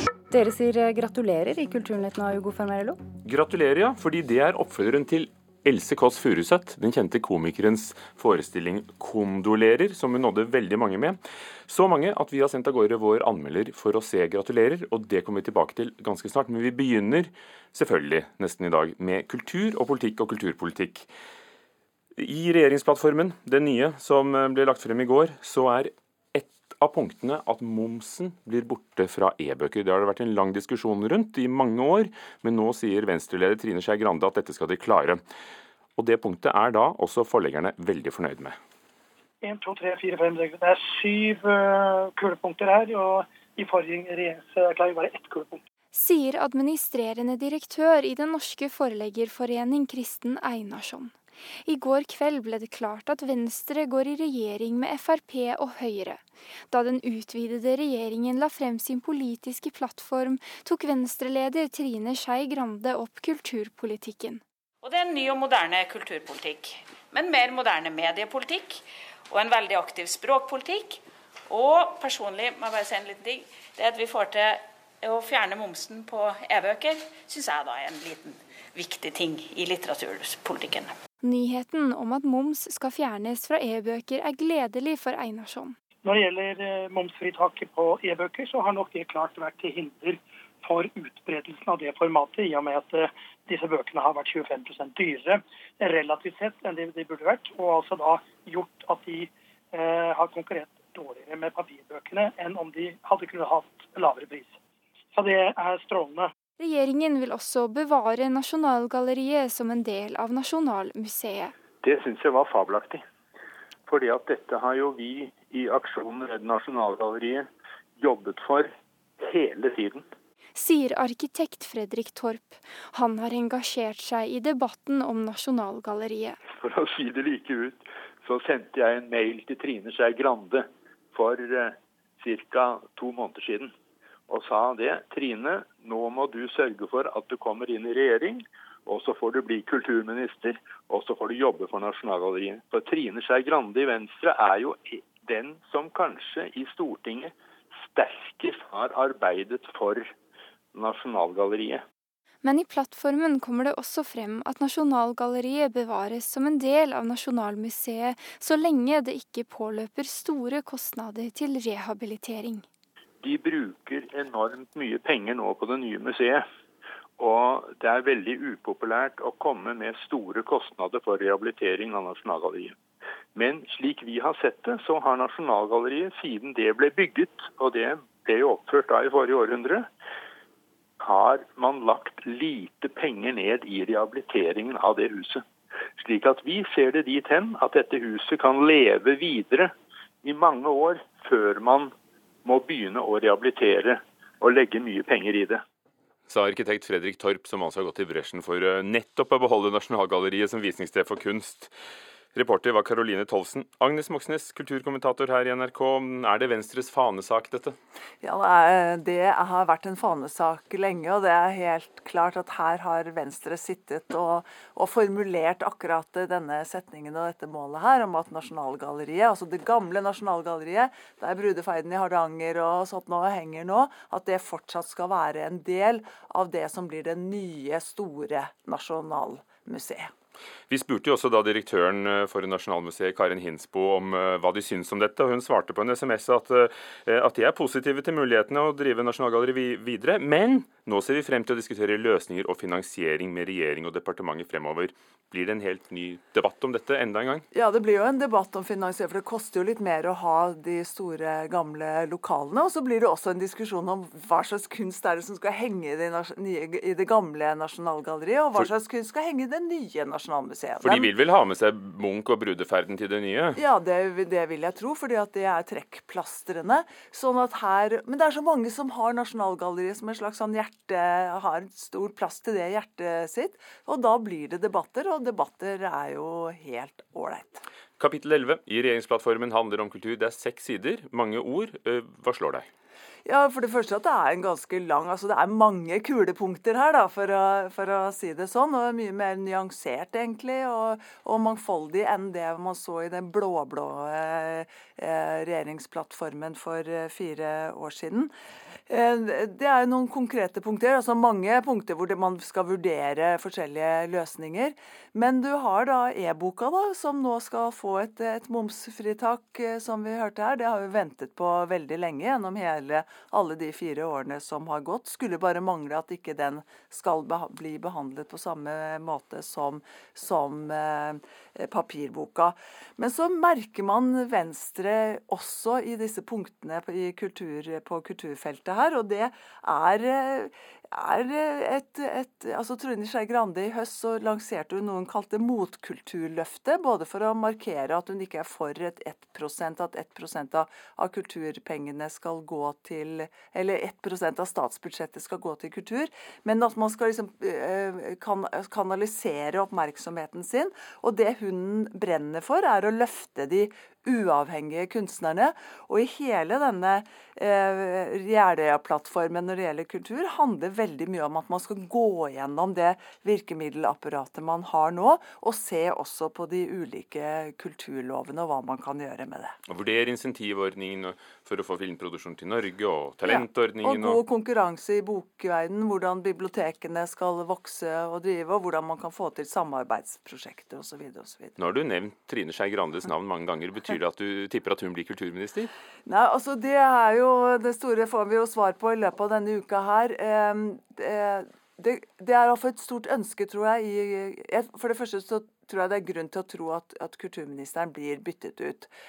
Dere sier eh, gratulerer i Kulturnytt nå, Hugo Fermarello. Gratulerer, ja. Fordi det er oppfølgeren til Else Kåss Furuseth, den kjente komikerens forestilling 'Kondolerer', som hun nådde veldig mange med. Så mange at vi har sendt av gårde vår anmelder for å se 'Gratulerer', og det kommer vi tilbake til ganske snart. Men vi begynner selvfølgelig nesten i dag med kultur og politikk og kulturpolitikk. I regjeringsplattformen, den nye som ble lagt frem i går, så er av punktene at momsen blir borte fra e-bøker. Det har det vært en lang diskusjon rundt i mange år, men nå sier Venstre-leder Trine Skei Grande at dette skal de klare. Og Det punktet er da også forleggerne veldig fornøyd med. 1, 2, 3, 4, 5, 6, Det er syv uh, kulepunkter her, og i forrige regjeringserklæring var det ett kulepunkt. Sier administrerende direktør i Den norske forleggerforening Kristen Einarsson. I går kveld ble det klart at Venstre går i regjering med Frp og Høyre. Da den utvidede regjeringen la frem sin politiske plattform, tok Venstre-leder Trine Skei Grande opp kulturpolitikken. Og Det er en ny og moderne kulturpolitikk, men mer moderne mediepolitikk og en veldig aktiv språkpolitikk. Og personlig må jeg bare si en liten ting. Det at vi får til å fjerne momsen på e-bøker, syns jeg da er en liten viktig ting i litteraturpolitikken. Nyheten om at moms skal fjernes fra e-bøker er gledelig for Einarsson. Når det gjelder eh, momsfritaket på e-bøker, så har nok det klart vært til hinder for utbredelsen av det formatet, i og med at eh, disse bøkene har vært 25% dyrere relativt sett enn de burde vært, og altså da gjort at de eh, har konkurrert dårligere med papirbøkene enn om de hadde kunnet hatt lavere pris. Så det er strålende. Regjeringen vil også bevare Nasjonalgalleriet som en del av Nasjonalmuseet. Det syns jeg var fabelaktig. Fordi at dette har jo vi i aksjonen Redd Nasjonalgalleriet jobbet for hele tiden. Sier arkitekt Fredrik Torp. Han har engasjert seg i debatten om Nasjonalgalleriet. For å si det like ut, så sendte jeg en mail til Trine Skei Grande for eh, ca. to måneder siden og sa det. Trine, nå må du sørge for at du kommer inn i regjering. Og så får du bli kulturminister, og så får du jobbe for Nasjonalgalleriet. For Trine Skei Grande i Venstre er jo den som kanskje i Stortinget sterkest har arbeidet for Nasjonalgalleriet. Men i plattformen kommer det også frem at Nasjonalgalleriet bevares som en del av Nasjonalmuseet, så lenge det ikke påløper store kostnader til rehabilitering de bruker enormt mye penger nå på det nye museet. Og det er veldig upopulært å komme med store kostnader for rehabilitering av Nasjonalgalleriet. Men slik vi har sett det, så har Nasjonalgalleriet siden det ble bygget, og det ble jo oppført da i forrige århundre, har man lagt lite penger ned i rehabiliteringen av det huset. Slik at vi ser det dit hen at dette huset kan leve videre i mange år før man må begynne å rehabilitere og legge mye penger i det. Sa arkitekt Fredrik Torp, som altså har gått i bresjen for eh, nettopp å beholde Nasjonalgalleriet som visningssted for kunst. Reporter var Caroline Tolvsen. Agnes Moxnes, kulturkommentator her i NRK. Er det Venstres fanesak, dette? Ja, det har vært en fanesak lenge. Og det er helt klart at her har Venstre sittet og, og formulert akkurat denne setningen og dette målet her, om at Nasjonalgalleriet, altså det gamle Nasjonalgalleriet, der brudefeiden i Hardanger og sånt nå henger nå, at det fortsatt skal være en del av det som blir det nye, store Nasjonalmuseet. Vi spurte jo også da direktøren eh, for Nasjonalmuseet, Karin Hinsbo, om eh, hva de syns om dette. og Hun svarte på en SMS at, eh, at de er positive til mulighetene å drive Nasjonalgalleriet videre. Men nå ser vi frem til å diskutere løsninger og finansiering med regjering og departementet fremover. Blir det en helt ny debatt om dette enda en gang? Ja, det blir jo en debatt om finansiering, for det koster jo litt mer å ha de store, gamle lokalene. Og så blir det også en diskusjon om hva slags kunst er det som skal henge i det, i det gamle Nasjonalgalleriet, og hva slags kunst skal henge i det nye Nasjonalmuseet. For de vil vel ha med seg Munch og brudeferden til det nye? Ja, det, det vil jeg tro, fordi at det er trekkplastrene. Sånn at her, Men det er så mange som har Nasjonalgalleriet som en slags sånn hjerte, har stor plass til det hjertet sitt, og da blir det debatter. og debatter er jo helt ålreit. Kapittel 11 i regjeringsplattformen handler om kultur. Det er seks sider, mange ord. Eh, hva slår deg? Ja, For det første at det er en ganske lang altså Det er mange kulepunkter her, da, for å, for å si det sånn. Og mye mer nyansert, egentlig, og, og mangfoldig enn det man så i den blå-blå eh, regjeringsplattformen for eh, fire år siden. Eh, det er noen konkrete punkter, altså mange punkter hvor man skal vurdere forskjellige løsninger. Men du har da e-boka, da, som nå skal få et, et, momsfritak, eh, som vi hørte her. Det har vi ventet på veldig lenge, gjennom hele, alle de fire årene som har gått. Skulle bare mangle at ikke den skal bli behandlet på samme måte som, som eh, papirboka. Men så merker man Venstre også i disse punktene på, kultur, på kulturfeltet her, og det er eh, er et, et altså Trine Skei Grande I høst så lanserte hun noe hun kalte motkulturløftet. Både for å markere at hun ikke er for et 1 at 1 av, av kulturpengene skal gå til Eller 1% av statsbudsjettet skal gå til kultur. Men at man skal liksom eh, kan, kanalisere oppmerksomheten sin. Og det hun brenner for, er å løfte de uavhengige kunstnerne. Og i hele denne eh, Jeløya-plattformen når det gjelder kultur, handler veldig mye om at man skal gå gjennom det virkemiddelapparatet man har nå, og se også på de ulike kulturlovene og hva man kan gjøre med det. Og Vurdere insentivordningen for å få filmproduksjon til Norge, og talentordningen. Ja, og god konkurranse i bokverden, hvordan bibliotekene skal vokse og drive, og hvordan man kan få til samarbeidsprosjekter osv. Nå har du nevnt Trine Skei Grandes navn mange ganger. Betyr det at du tipper at hun blir kulturminister? Nei, altså Det er jo det store får vi jo svar på i løpet av denne uka her. Det, det er iallfall et stort ønske, tror jeg. For det første så tror jeg det er grunn til å tro at, at kulturministeren blir byttet ut.